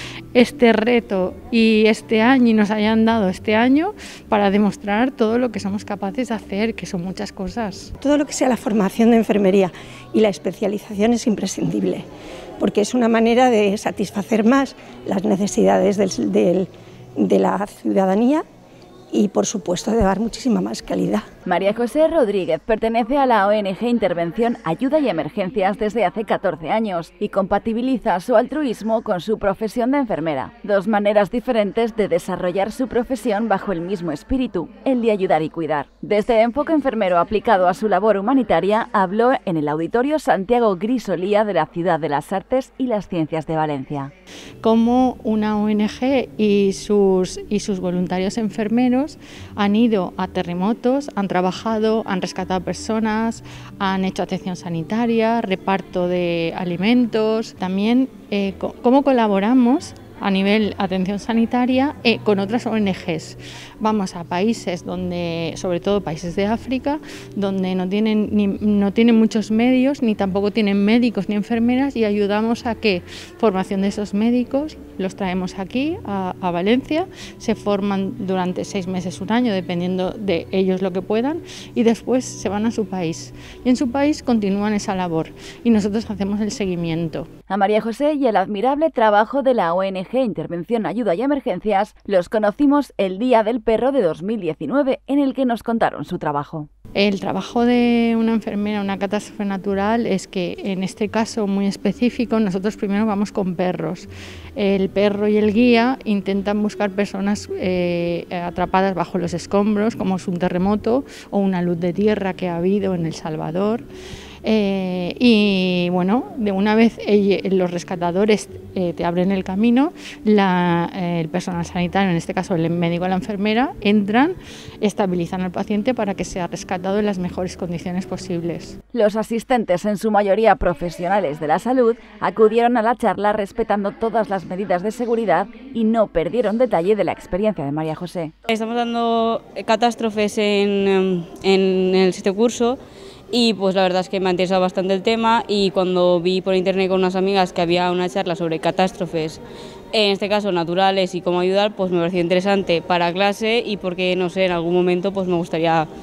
este reto y este año y nos hayan dado este año para demostrar todo lo que somos capaces de hacer, que son muchas cosas. Todo lo que sea la formación de enfermería y la especialización es imprescindible porque es una manera de satisfacer más las necesidades de la ciudadanía y por supuesto de dar muchísima más calidad. María José Rodríguez pertenece a la ONG Intervención Ayuda y Emergencias desde hace 14 años y compatibiliza su altruismo con su profesión de enfermera, dos maneras diferentes de desarrollar su profesión bajo el mismo espíritu, el de ayudar y cuidar. Desde enfoque enfermero aplicado a su labor humanitaria, habló en el auditorio Santiago Grisolía de la Ciudad de las Artes y las Ciencias de Valencia. Como una ONG y sus, y sus voluntarios enfermeros han ido a terremotos, han han rescatado personas, han hecho atención sanitaria, reparto de alimentos. También eh, cómo colaboramos a nivel atención sanitaria eh, con otras ONGs. Vamos a países donde, sobre todo países de África, donde no tienen, ni, no tienen muchos medios, ni tampoco tienen médicos ni enfermeras, y ayudamos a que formación de esos médicos los traemos aquí a, a Valencia, se forman durante seis meses, un año, dependiendo de ellos lo que puedan, y después se van a su país. Y en su país continúan esa labor y nosotros hacemos el seguimiento. A María José y el admirable trabajo de la ONG Intervención, Ayuda y Emergencias, los conocimos el Día del Perro de 2019, en el que nos contaron su trabajo. El trabajo de una enfermera, una catástrofe natural, es que en este caso muy específico nosotros primero vamos con perros. El perro y el guía intentan buscar personas eh, atrapadas bajo los escombros, como es un terremoto o una luz de tierra que ha habido en El Salvador. Eh, y bueno, de una vez los rescatadores eh, te abren el camino, el personal sanitario, en este caso el médico o la enfermera, entran, estabilizan al paciente para que sea rescatado en las mejores condiciones posibles. Los asistentes, en su mayoría profesionales de la salud, acudieron a la charla respetando todas las medidas de seguridad y no perdieron detalle de la experiencia de María José. Estamos dando catástrofes en, en el sitio curso y pues la verdad es que me ha interesado bastante el tema y cuando vi por internet con unas amigas que había una charla sobre catástrofes, en este caso naturales y cómo ayudar, pues me pareció interesante para clase y porque no sé, en algún momento pues me gustaría